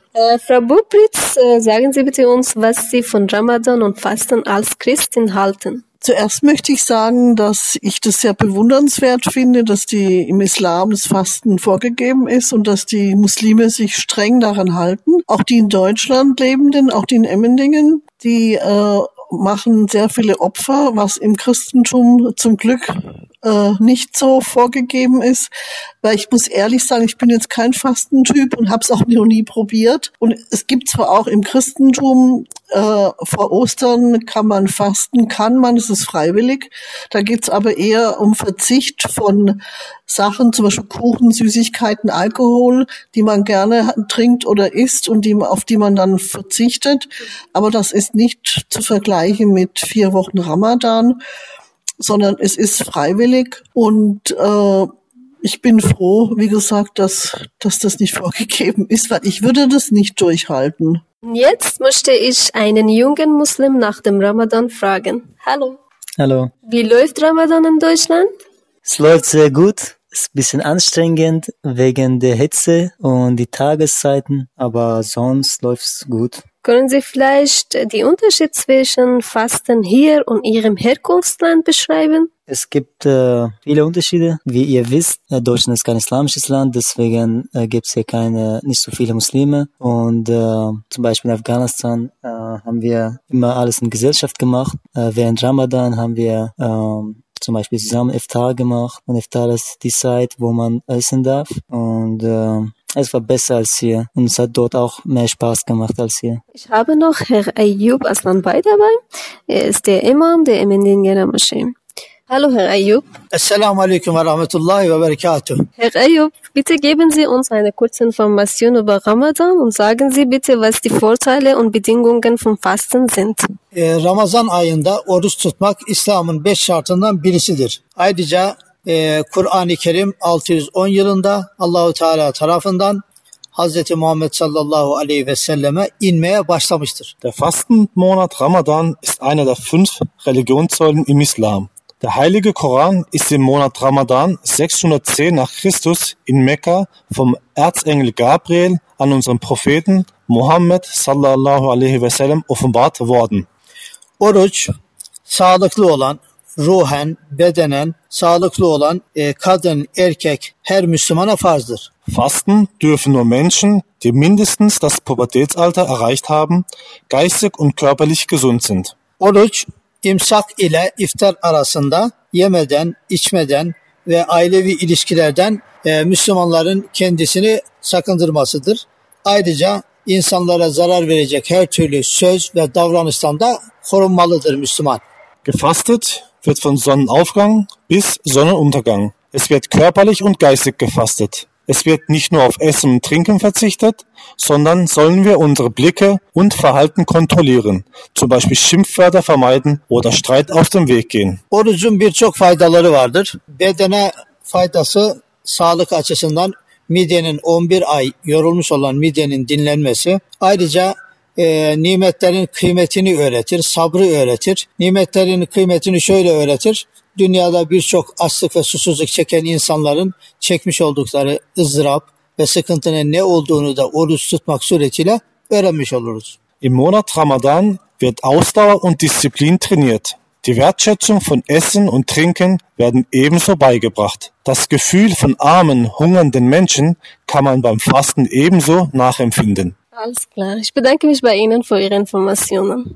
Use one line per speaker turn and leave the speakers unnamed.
Äh, Frau Bobritz, äh, sagen Sie bitte uns, was Sie von Ramadan und Fasten als Christin halten.
Zuerst möchte ich sagen, dass ich das sehr bewundernswert finde, dass die im Islam das Fasten vorgegeben ist und dass die Muslime sich streng daran halten. Auch die in Deutschland lebenden, auch die in Emmendingen, die äh, machen sehr viele Opfer, was im Christentum zum Glück äh, nicht so vorgegeben ist. Weil ich muss ehrlich sagen, ich bin jetzt kein Fastentyp und habe es auch noch nie probiert. Und es gibt zwar auch im Christentum äh, vor Ostern kann man fasten, kann man, es ist freiwillig. Da geht's aber eher um Verzicht von Sachen, zum Beispiel Kuchen, Süßigkeiten, Alkohol, die man gerne trinkt oder isst und die, auf die man dann verzichtet. Aber das ist nicht zu vergleichen mit vier Wochen Ramadan, sondern es ist freiwillig und äh, ich bin froh, wie gesagt, dass, dass das nicht vorgegeben ist, weil ich würde das nicht durchhalten.
Jetzt möchte ich einen jungen Muslim nach dem Ramadan fragen. Hallo.
Hallo.
Wie läuft Ramadan in Deutschland?
Es läuft sehr gut. Es ist ein bisschen anstrengend wegen der Hitze und die Tageszeiten, aber sonst läuft es gut.
Können Sie vielleicht die Unterschied zwischen Fasten hier und Ihrem Herkunftsland beschreiben?
Es gibt äh, viele Unterschiede. Wie ihr wisst, äh, Deutschland ist kein islamisches Land, deswegen äh, gibt es hier keine, nicht so viele Muslime. Und äh, zum Beispiel in Afghanistan äh, haben wir immer alles in Gesellschaft gemacht. Äh, während Ramadan haben wir äh, zum Beispiel zusammen Iftar gemacht. Und Iftar ist die Zeit, wo man essen darf. Und äh, es war besser als hier. Und es hat dort auch mehr Spaß gemacht als hier.
Ich habe noch Herr Ayub Aslanbay dabei. Er ist der Imam der Emendingener Moschee. Hallo Herr Ayub.
Assalamu alaikum wa rahmatullahi wa barakatuh.
Herr Ayub, bitte geben Sie uns eine kurze Information über Ramadan und sagen Sie bitte, was die Vorteile und Bedingungen vom Fasten sind.
Ee, Ramazan ayında oruç tutmak İslam'ın beş şartından birisidir. Ayrıca e, Kur'an-ı Kerim 610 yılında Allahu Teala tarafından Hz. Muhammed sallallahu aleyhi ve selleme inmeye başlamıştır.
Der Fastenmonat Ramadan ist einer der fünf Religionssäulen im Islam. Der heilige Koran ist im Monat Ramadan 610 nach Christus in Mekka vom Erzengel Gabriel an unseren Propheten Muhammed sallallahu aleyhi ve sellem offenbart worden.
Oruç sağlıklı olan, ruhen, bedenen sağlıklı olan e, kadın, erkek her Müslümana farzdır.
Fasten dürfen nur Menschen, die mindestens das Pubertätsalter erreicht haben, geistig und körperlich gesund sind.
Oruç imsak ile iftar arasında yemeden, içmeden ve ailevi ilişkilerden e, Müslümanların kendisini sakındırmasıdır. Ayrıca insanlara zarar verecek her türlü söz ve davranıştan da korunmalıdır Müslüman.
Gefastet wird von Sonnenaufgang bis Sonnenuntergang. Es wird körperlich und geistig gefastet. Es wird nicht nur auf Essen und Trinken verzichtet, sondern sollen wir unsere Blicke und Verhalten kontrollieren, zum Beispiel Schimpfwörter vermeiden oder Streit aus dem Weg gehen.
Orucun birçok faydaları vardır. Bedene faydası sağlık açısından midenin 11 ay yorulmuş olan midenin dinlenmesi. Ayrıca e, nimetlerin kıymetini öğretir, sabrı öğretir. Nimetlerin kıymetini şöyle öğretir. Dünyada birçok açlık ve susuzluk çeken insanların çekmiş oldukları ızdırap ve sıkıntının ne olduğunu da oruç tutmak suretiyle öğrenmiş oluruz.
Im Monat Ramadan wird Ausdauer und Disziplin trainiert. Die Wertschätzung von Essen und Trinken werden ebenso beigebracht. Das Gefühl von armen, hungernden Menschen kann man beim Fasten ebenso nachempfinden.
Alles klar. Ich bedanke mich bei Ihnen für Ihre Informationen.